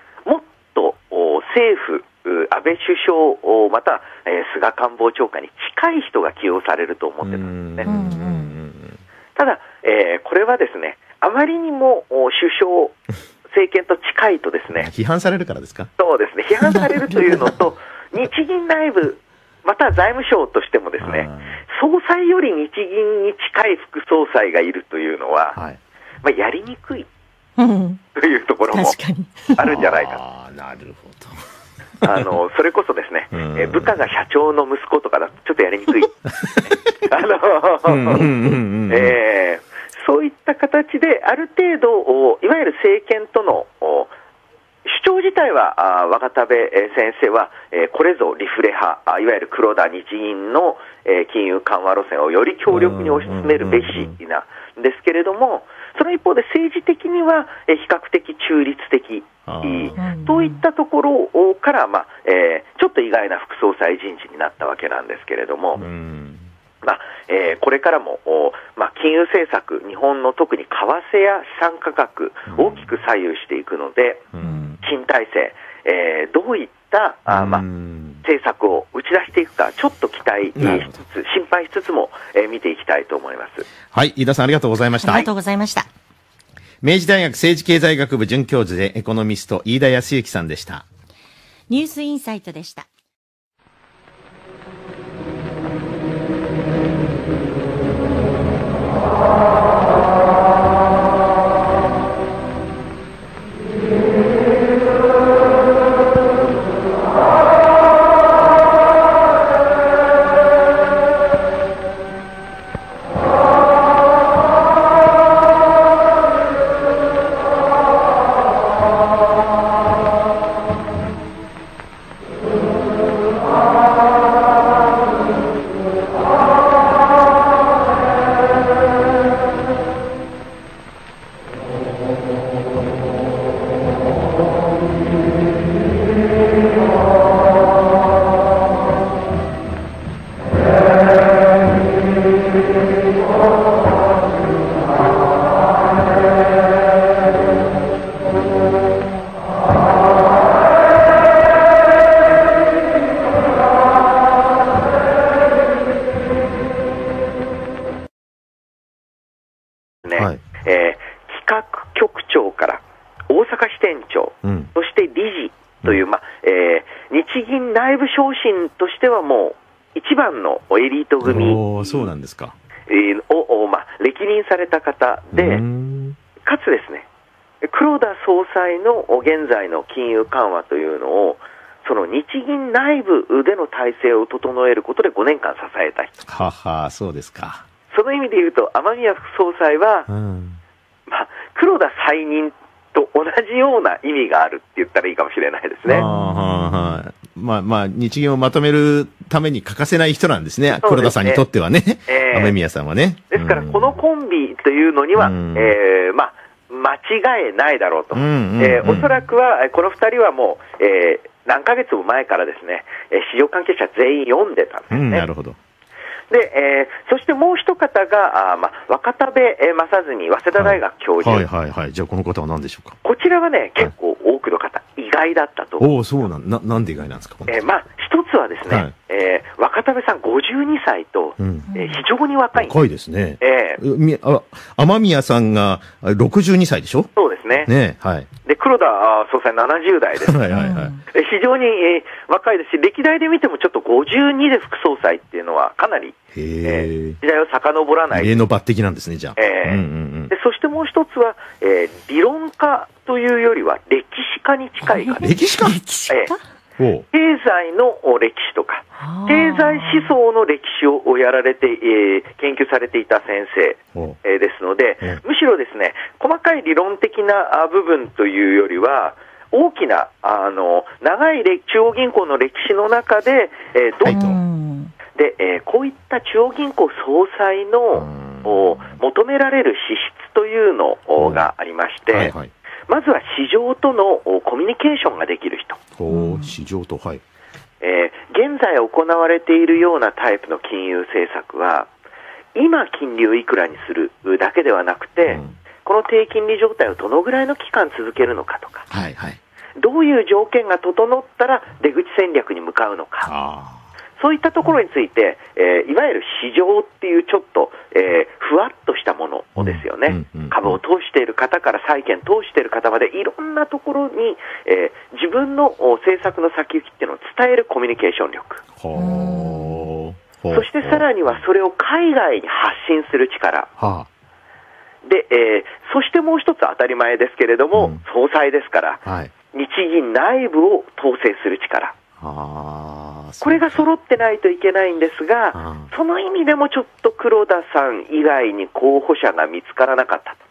もっとお政府、う安倍首相、おまた、えー菅官房長官に近い人が起用されると思ってたんですね。ただ、えーこれはですね、あまりにもお首相、政権と近いとですうんね、批判されるからですか？そうですね、批判されるというのと、日銀内部、また財務省としてもですね、総裁より日銀に近い副総裁がいるというのは、はい。まあ、やりにくいうんというところも。あるんじゃないか。ああ、なるほど。あの、それこそですね、うん。えー部下が社長の息子とかだとちょっとやりにくい。あの、えーそういった形で、ある程度、おいわゆる政権とのお主張自体は、あ若田部えー先生は、えーこれぞリフレ派、あいわゆる黒田日銀の、えー金融緩和路線をより強力に推し進めるべしなんですけれども、その一方で政治的には、えー比較的中立的。といったところから、まあえーちょっと意外な副総裁人事になったわけなんですけれども、うん。まあえーこれからも、おまあ、金融政策、日本の特に為替や資産価格、うん大きく左右していくので、うん。新体制、えーどういったあ、まあ、うん政策を打ち出していくか、ちょっと期待しつつ、心配しつつも、えー、見ていきたいと思います。はい、飯田さんありがとうございました。ありがとうございました。明治大学政治経済学部准教授でエコノミスト飯田康之さんでした。ニュースインサイトでした。局長から大阪支店長、うん。そして理事という、まあえー日銀内部昇進としてはもう一番のエリート組、そうなんですか。えーを、をまあ、歴任された方うで、かつですね、黒田総裁の現在の金融緩和というのを、その日銀内部での体制を整えることで5年間支えた人。はは、そうですか。その意味で言うと、雨宮副総裁は、うん。まあ、黒田再任と同じような意味があるって言ったらいいかもしれないですね。まあまあ、日銀をまとめるために欠かせない人なんですね。すね黒田さんにとってはね。ええ雨宮さんはね。ですから、うんこのコンビというのには、うんえーまあ、間違いないだろうと。おそらくは、えーこの二人はもう、えー何ヶ月も前からですね、えー市場関係者全員読んでたんですうん、ね。なるほど。で、えーそしてもう一方が、あーまあ、若田部えー正純、早稲田大学教授。はいはいはい。じゃあこの方は何でしょうか？こちらはね、結構多くの方、意外だったと。おおそうなん、な、なんで意外なんですか、えーまあ、一つはですね、はいえー若田部さん52歳と、うん。えー非常に若い。若いですね。えーうみあ、雨宮さんがあ62歳でしょ？そうですね。ねはい。で、黒田総裁70代です。はいはいはい。えー非常に、えー若いですし、歴代で見てもちょっと52で副総裁っていうのはかなり、へええー。時代を遡らない。異例の抜擢なんですね、じゃあ。ええうんうんでそしてもう一つは、えー理論家というよりは歴史家に近い方。うん。歴史家？歴史家？えおう。経済のお歴史とか、経済思想の歴史をやられて、えー研究されていた先生、えーですので、ええむしろですね、細かい理論的なあ部分というよりは、大きな、あの、長い歴中央銀行の歴史の中で、えーどはいとうんで、えーこういった中央銀行総裁のうんお求められる資質というのがありまして、はいはい。まずは市場とのおコミュニケーションができる人。ほう、市場と、はい。えー現在行われているようなタイプの金融政策は、今金利をいくらにするだけではなくて、うんこの低金利状態をどのぐらいの期間続けるのかとか、はいはい。どういう条件が整ったら出口戦略に向かうのか、あそういったところについて、えーいわゆる市場っていうちょっと、えーふわっとしたものですよね、うんうんうん株を通している方から債券通している方までいろんなところに、えー自分のお政策の先行きっていうのを伝えるコミュニケーション力、そしてさらにはそれを海外に発信する力、はでえーそしてもう一つ当たり前ですけれども、うん。総裁ですから、あ。はい。日銀内部を統制する力。これが揃ってないといけないんですが、うんその意味でもちょっと黒田さん以外に候補者が見つからなかったと。